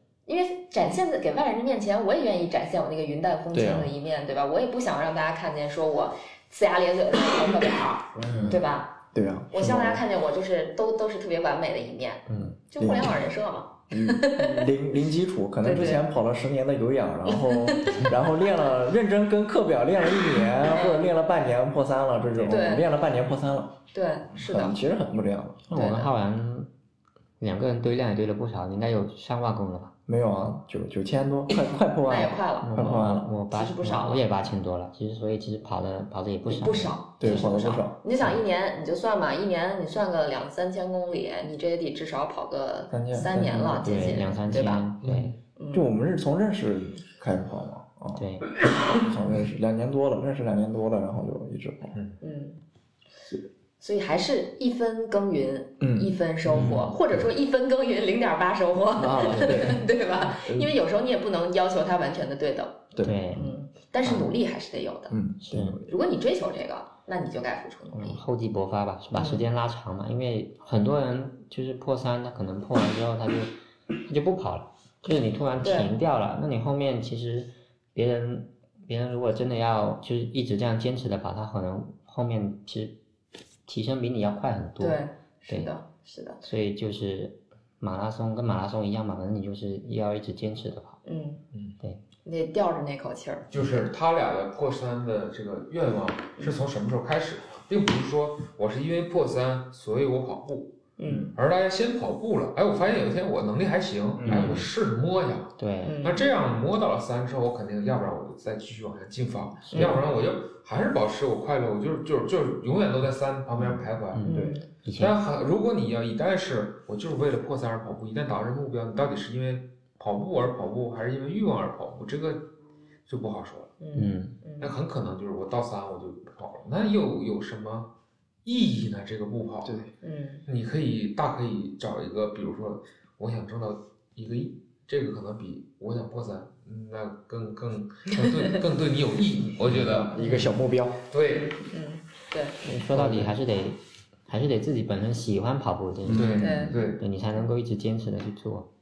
因为展现在给外人的面前，我也愿意展现我那个云淡风轻对啊的一面，对吧？我也不想让大家看见说我呲牙咧嘴的小破婊儿，嗯，对吧？对啊，我希望大家看见我就是都都是特别完美的一面，嗯，就互联网人设嘛。嗯零零基础，可能对对之前跑了十年的有氧，然后 然后练了认真跟课表练了一年，或者练了半年破三了这种，对练了半年破三了，对，是的很，其实很不这样的。那我跟浩然两个人堆量也堆了不少，应该有上万公了吧？没有啊，九九千多，快快破那万也了，快了，快破万了，我八其实不少了我也八千多了，其实所以其实跑的跑的也不少，不少，对其实跑得不不少你就想一年，你就算吧，一年你算个两三千公里，你这也得至少跑个三千三年了，接对，近两三对千吧？，对嗯就我们是从认识开始跑嘛，啊，对，从认识两年多了，认识两年多了，然后就一直跑，嗯，所以还是一分耕耘，嗯一分收获，或者说一分耕耘零点八收获，啊 对对吧？嗯因为有时候你也不能要求它完全的对等，对，对，嗯，但是努力还是得有的。嗯，是对如果你追求这个，那你就该付出努嗯力。厚积薄发吧，把嗯时间拉长嘛，因为很多人就是破三，他可能破完之后他就 他就不跑了，就是你突然对停掉了，那你后面其实别人别人如果真的要就是一直这样坚持的跑，他可能后面其实提升比你要快很多，对，是对的，是的，所以就是马拉松跟马拉松一样嘛，反正你就是要一直坚持的跑，嗯嗯，对，你得吊着那口气儿，就是他俩的破三的这个愿望是从什么时候开始的？并不是说我是因为破三，所以我跑步，嗯而大家先跑步了。哎，我发现有一天我能力还行，哎，我试着摸一下，对，那嗯，这样摸到了三之后，我肯定要不然我就再继续往下进发，是要不然我就还是保持我快乐，我就是就是就是永远都在三旁边徘徊。嗯对嗯以前但很如果你要一旦是我就是为了破三而跑步，一旦达成目标，你到底是因为跑步而跑步，还是因为欲望而跑步，这个就不好说了。嗯嗯那嗯，很可能就是我到三我就不跑了，那又有什么意义呢？这个不跑，对嗯你可以大可以找一个，比如说我想挣到一个亿，这个可能比我想破三，嗯那更更更对更对你有意义，我 觉得一个小目标，对嗯，对，说到底还是得还是得自己本身喜欢跑步这件事情。对对，对你才能够一直坚持的去做。